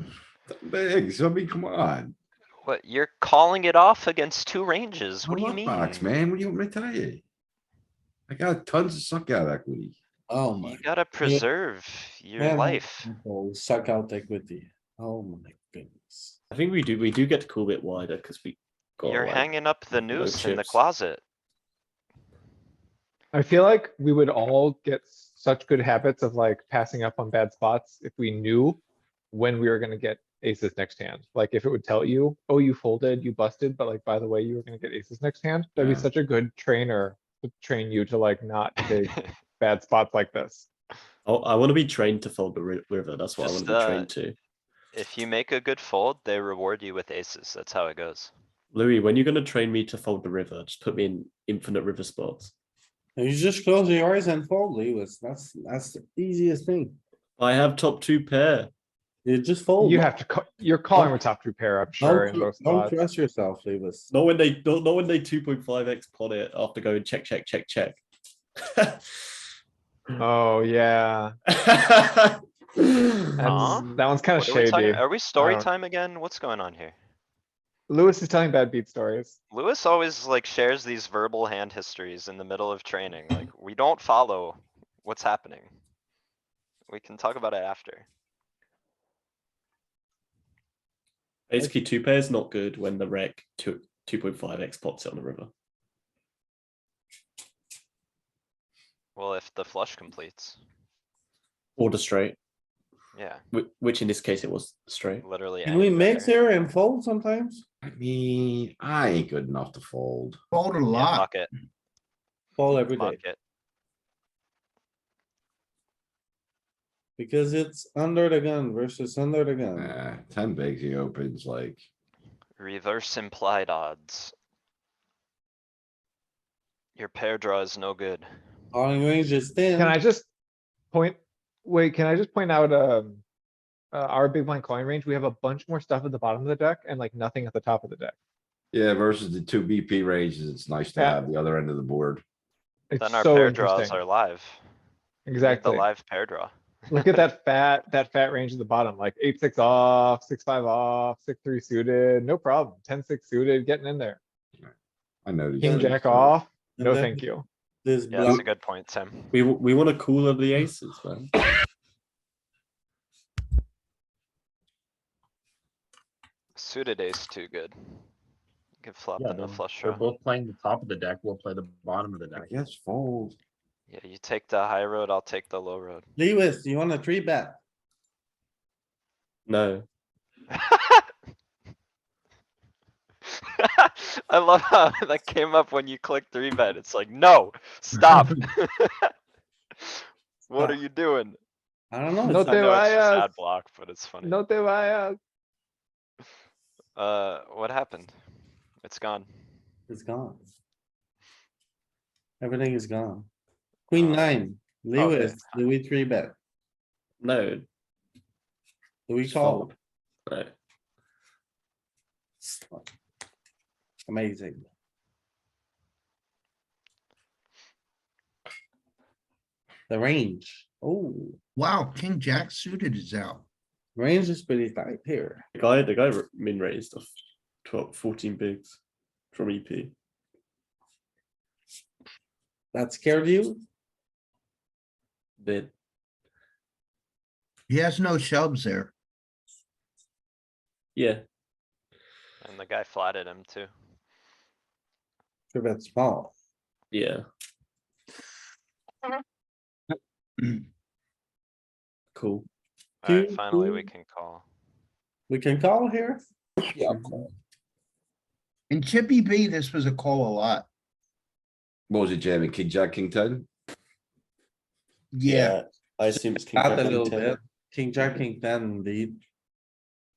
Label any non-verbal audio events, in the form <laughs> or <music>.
Big, so I mean, come on. what, you're calling it off against two ranges? What do you I'm mean? up Box, man, what do you want me to tell you? I got tons of suck out equity. Oh my, You gotta preserve your Yeah. life. people suck out equity. Oh my goodness. I think we do. We do get to cool bit wider because we. Got You're like- hanging up the noose in the chips. closet. I feel like we would all get such good habits of like passing up on bad spots if we knew when we were gonna get aces next hand. Like if it would tell you, oh, you folded, you busted, but like, by the way, you were gonna get aces next hand, that'd Yeah. be such a good trainer to train you to like not <laughs> take bad spots like this. oh, I, want to be trained to fold the ri- river. That's what Just, I want to uh, be trained to. If you make a good fold, they reward you with aces. That's how it goes. Louis, when you're going to train me to fold the river, just put me in infinite river spots. You just close your eyes and fold, Lewis. That's, that's the easiest thing. I have top two pair. You just Oh, fold. You have to, ca- you're calling with top two pair, I'm sure, Don't in both tr- Don't spots. trust yourself, Lewis. Not when they not, not when they 2.5x pot it after going check check check check. <laughs> <laughs> Oh, yeah. That's- Huh? That one's kinda What are we talking- shady. Are we story don't- time again? What's going on here? Lewis is telling bad beat stories. Lewis always like shares these verbal hand histories in the middle of training. Like, we don't follow what's happening. We can talk about it after. Basically, two pairs not good when the rec two two point five x pots it on the river. Well, if the flush completes, Or the straight, yeah, whi- which in this case it was straight. literally. Can we any mix pair. here and fold sometimes? I mean, I ain't good enough to fold. Fold a Yeah, lot. muck it, Fold every muck day it. because it's under the gun versus under the gun. Nah, ten bigs, he opens like, Reverse implied odds. Your pair draw is no good. Calling range is thin. Can I just point, wait, can I just point out, um, uh, our big blind calling range, we have a bunch more stuff at the bottom of the deck and like nothing at the top of the deck. yeah, versus the two BP ranges, it's nice to Yeah. have the other end of the board. It's Then our so pair draws interesting. are live. We have The Exactly. live pair draw. Look at that fat, that fat range at the bottom, like eight, six off, six, five off, six, three suited, no problem. Ten, six suited, getting in there. I know. these King, things. jack off, And no then thank you. This Yeah, that's block, a good point, Tim. We w- we want to cooler the aces, man. Suited ace too good. Give flop Yeah, in the then flush We're draw. both playing the top of the deck, we'll play the bottom of the I deck. guess fold. Yeah, you take the high road, I'll take the low road. Lewis, you want a three bet? No, <laughs> I love how that came up when you click three bet. It's like, no, stop. <laughs> What are Stop. you doing? I don't know. No it's I te know it's just ad vayas. block, but it's funny. No te vayas. Uh, what happened? It's gone. It's gone. Everything is gone. Queen Oh. nine, Lewis, do we three bet? no, Do we Just call? fold. no. Amazing. The range, oh, Wow, king jack suited is out. range is pretty tight here. The guy, the guy r- min raised off 12, 14 bigs from E EP. That scared you? Then He has no shoves there. yeah, And the guy flatted him too. Three bet small. yeah. <clears throat> cool. Alright, Two, finally we two. can call. We can call here? Yeah. In Chippy B, this was a call a lot. What was it jamming? King, jack, king ten? Yeah, I assume it's king Out jack a and little ten. bit, king, Mm-hmm. jack, king ten indeed.